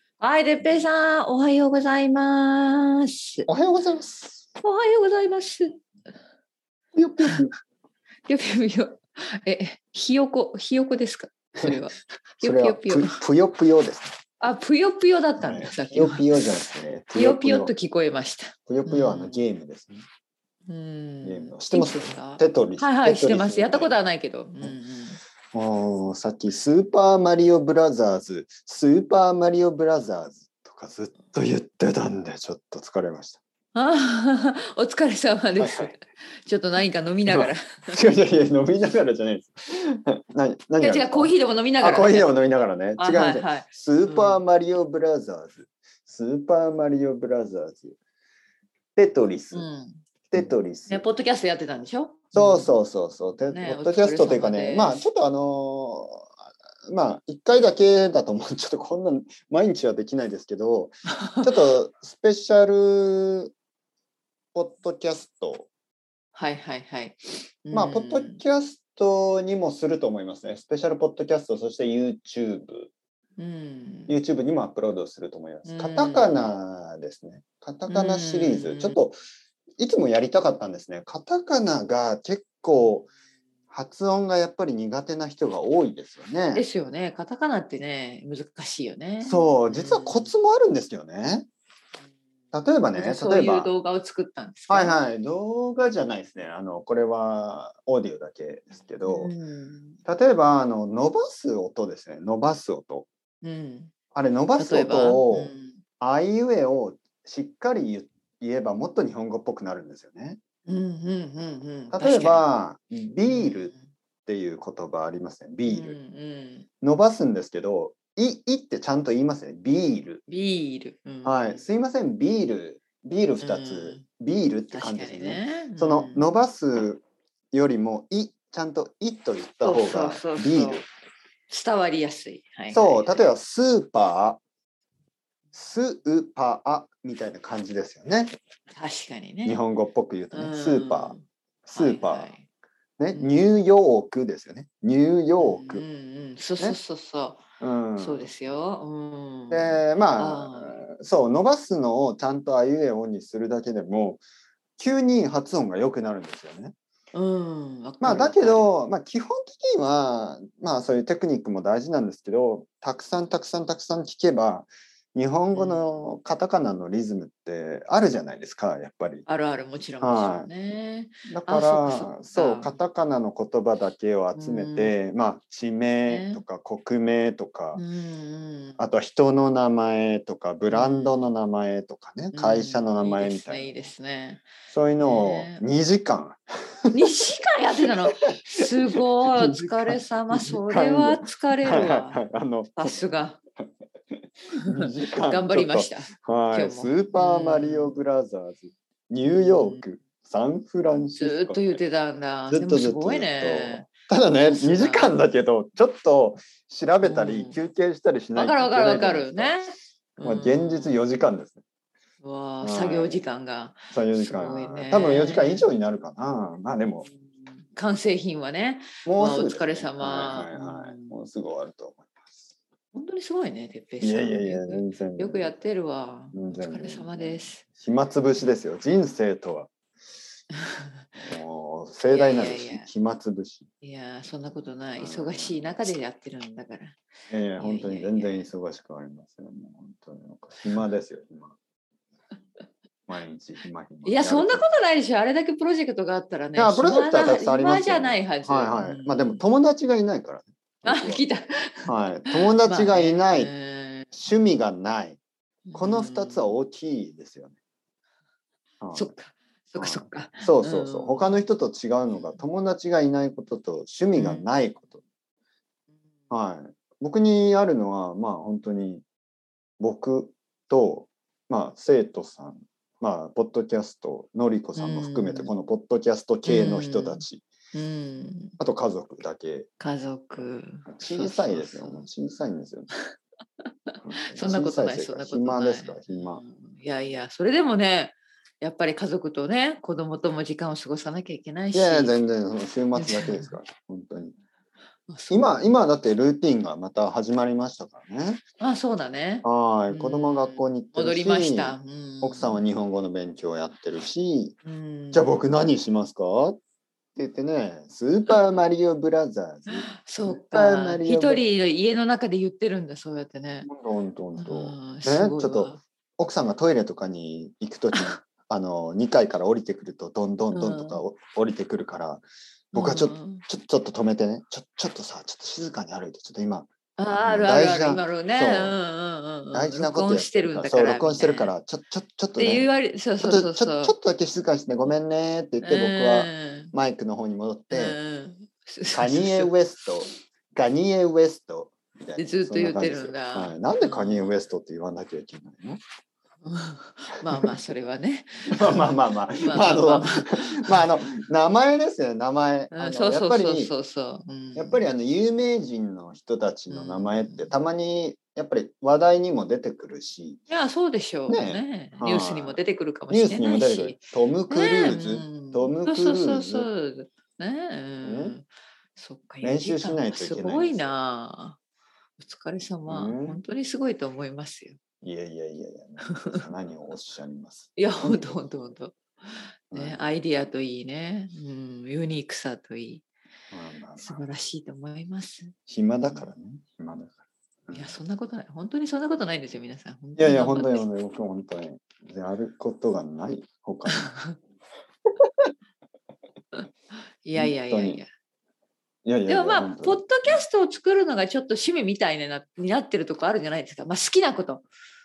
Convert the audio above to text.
はい、てっぺいさん、おはようございます。おはようございます。おはようございます。ぷよ ぷよぷよよぴよぴよ。え、ひよこ、ひよこですか。それは。 それはぷよぷよぷぷよぷよです。あ、ぷよ ぷよだったんねだ、さっぷきよ の。ぷよじゃなくてね。ぷよぷよと聞こえました。ぷよぷよはあのゲームですね。うゲームん。知ってます元気ですかテトリス。はいはい、テ知っトリてスます。やったことはないけど。うんうん、おーさっきスーパーマリオブラザーズ、スーパーマリオブラザーズとかずっと言ってたんで、ちょっと疲れました。あー お疲れ様です、はいはいちょっと何か飲みながら。 いやいやいや、飲みながらじゃないです。 何何いや違う、コーヒーでも飲みながあ、ら。コーヒーを飲みながらね。違うんあですよはいはい。スーパーマリオブラザーズ、スーパーマリオブラザーズ、テトリス、うん。テトリス。ね、ポッドキャストやってたんでしょそううん。そうそうそう、テねポッドキャストというかお疲れ様ね、ですまあちょっとあのーまあ1回だけだと思う、ちょっとこんな毎日はできないですけど、 ちょっとスペシャルポッドキャスト、はいはいはい。まあうんポッドキャストにもすると思いますね、スペシャルポッドキャスト、そして YouTube。うん。 YouTube にもアップロードすると思いまうす。んカタカナですね。カタカナシリーうズ。んちょっといつもやりたかったんですね。カタカナが結構発音がやっぱり苦手な人が多いですよでね。すよね。カタカナってね、難しいよね。そう、実はコツもあるんですよね。例えばうね、ん。例そうえいうば。動画を作ったんですはいはい、動画じゃないですね。あの、これはオーディオだけですけど、うん例えば、あの、伸ばす音ですね。伸ばす音。うん。あれ、伸ばす例えば、音を、うんあいうえをしっかり言言えばもっと日本語っぽくなるんですよね。うんうんうんうん。例えばビールっっていう言葉ありますね。てビーうル。んうん、伸ばすんですけど、い、いってちゃんと言いますね。ビール。ビール。うんはい。すいません、ビール。ビール2つ。ビールって感確じかですにね。ね。そのうん伸ばすよりも、い、ちゃんといと言った方がそうそうそうそうビール。伝わりやすい。はいはいそう、例えばスーパー、スーパーみたいな感じですよね。確かにね。日本語っぽく言うとうね。んスーパー。スーパー、はいはいね、うんニューヨークですよね。ニューヨーうんク。うん、そうそうそうそうう、んそうですよ。うん。でまあそう伸ばすのをちゃんとあいうえおにするだけでも急に発音が良くなるんですよね。うん。わかるまあだけ、ど、まあ、基本的にはまあそういうテクニックも大事なんですけどたくさんたくさんたくさん聞けば日本語のカタカナのリズムってあるじゃないですかやっぱり。あるあるもちろんもちはいろんね。だからあそっかそっかそうカタカナの言葉だけを集めて、まあ地名とか国名とか、うんうん。あとは人の名前とかブランドの名前とかね、会社の名前みたいな、うんいいですね。そういうのをね2時間、いいですね2時間やってたの。す ごい。お疲れ様。それは疲れはいはいるはわ。い あのさすが。 2時間頑張りましたた。は今い日もスーパーマリオブラザーズ、ニューヨークサンフランシスコずーっと言ってたんだ。ずっでもとずすっとごずいっとね。ただねさすが2時間だけどちょっと調べたりうん休憩したりしなわいかるわかるわかいるけないじ。ねゃないですかまあ、現実4時間ですねうん。わあ、はい作業時間が。 3、4時間すごいね多分4時間以上になるかなまあでも完成品はね。もうすぐですね、まあお疲れ様はいはいはいうんもうすぐ終わると思います。本当にすごいね、てっぺいさん。いやいやいや、全然。よくやってるわ。お全然疲れ様です。暇つぶしですよ。人生と は。もう盛大なるいやいやいや暇つぶし。いやー、そんなことない。うん忙しい中でやってるんだから。ええ本当にいやいやい全や然忙しくありますよ。もう本当になんか暇 ですよ。暇。毎日暇暇。いや、そんなこことないでしょ。あれだけプロジェクトがあったらね。いやプロジェクトはたくさんありますよ暇じゃないはず。はいはうい。んまあでも友達がいないから、ね。あ、僕は来た。はい。友達がいない、うん趣味がない。この2つは大きいですよね。はいそっか。そっかそっか。そうそうそう、うん他の人と違うのが友達がいないことと趣味がないこと、はい僕にあるのはまあ本当に僕とまあ生徒さんまあポッドキャストのりこさんも含めてうんこのポッドキャスト系の人たち、うん。あと家族だけ家族。小さいですよそうそうもう小さいんですよ、 そうそんなことない、小さそん世な界ことな暇い。ですから暇うん。いやいや、それでもね、やっぱり家族とね、子供とも時間を過ごさなきゃいけないし。いやいや全然その週末だけですから本当にあそう今、今だってルーティンがまた始まりましたからね。あそうだね。はうんい、子供は学校に行ってる戻りし、ました。うん奥さんは日本語の勉強をやってるし、うんじゃあ僕何しますかって言ってね、スーパーマリオブラザーズ。そう絶対かマ。リ一オ人家の中で言ってるんだ、そうやってね。ほんとほんとほんと。あーねすごいわちょっと奥さんがトイレとかに行くとき に、あの、2階から降りてくると、どんどんどんとかお降りてくるから、僕はちょっとうんちょちょっと止めてねちょちょっとさちょっと静かに歩いてちょっと今あーあるあるあ大事るな今のねそううんうんうんうん大事なこと録や音してるんだかそうら録音してるかみらちょちょちょっとたいなって言ねわれそうちそょっうそとうちょそうちょっとだけ静かにしてごめんねって言って僕はマイクの方に戻って「カニ エ・上ウエスト」「カニエ・ウエスト」みたいなずっとそな感じです言ってるんだはい、なんでカニエ・ウエストって言わなきゃいけない のまあまあそれ はねまあまあまあまあまあまああのまあままああの名前ですよね名前うんあのそうやそっぱうりそうそうそううんやっぱりあの有名人の人たちの名前ってたまにやっぱり話題にも出てくるし、いやそうでしょうねねニュースにも出てくるかもニュしースれになもい出てくるしトム・クルーズ、ねうんトムクルーズそうそうそうそうねうねんそっか練習しないといけないんですよすごいなお疲れ様ね本当にすごいと思いますよいやいやいやいや何をおっしゃいますいや、ほんとほんとほんと。 ね、はアイディアといいね、うん、ユニークさといい、まあまあまあ素晴らしいと思います。暇だからね暇だかいや、そんなことない、本当にそんなことないんですよ、皆さん。らいやいや本当に頑本当張っに僕本当にやることがない他にて。いやいやいやいや。いやいやでもまあ、本当にポッドキャストを作るのがちょっと趣味みたいになになってるとこあるんじゃないですか。まあ、好きなこと。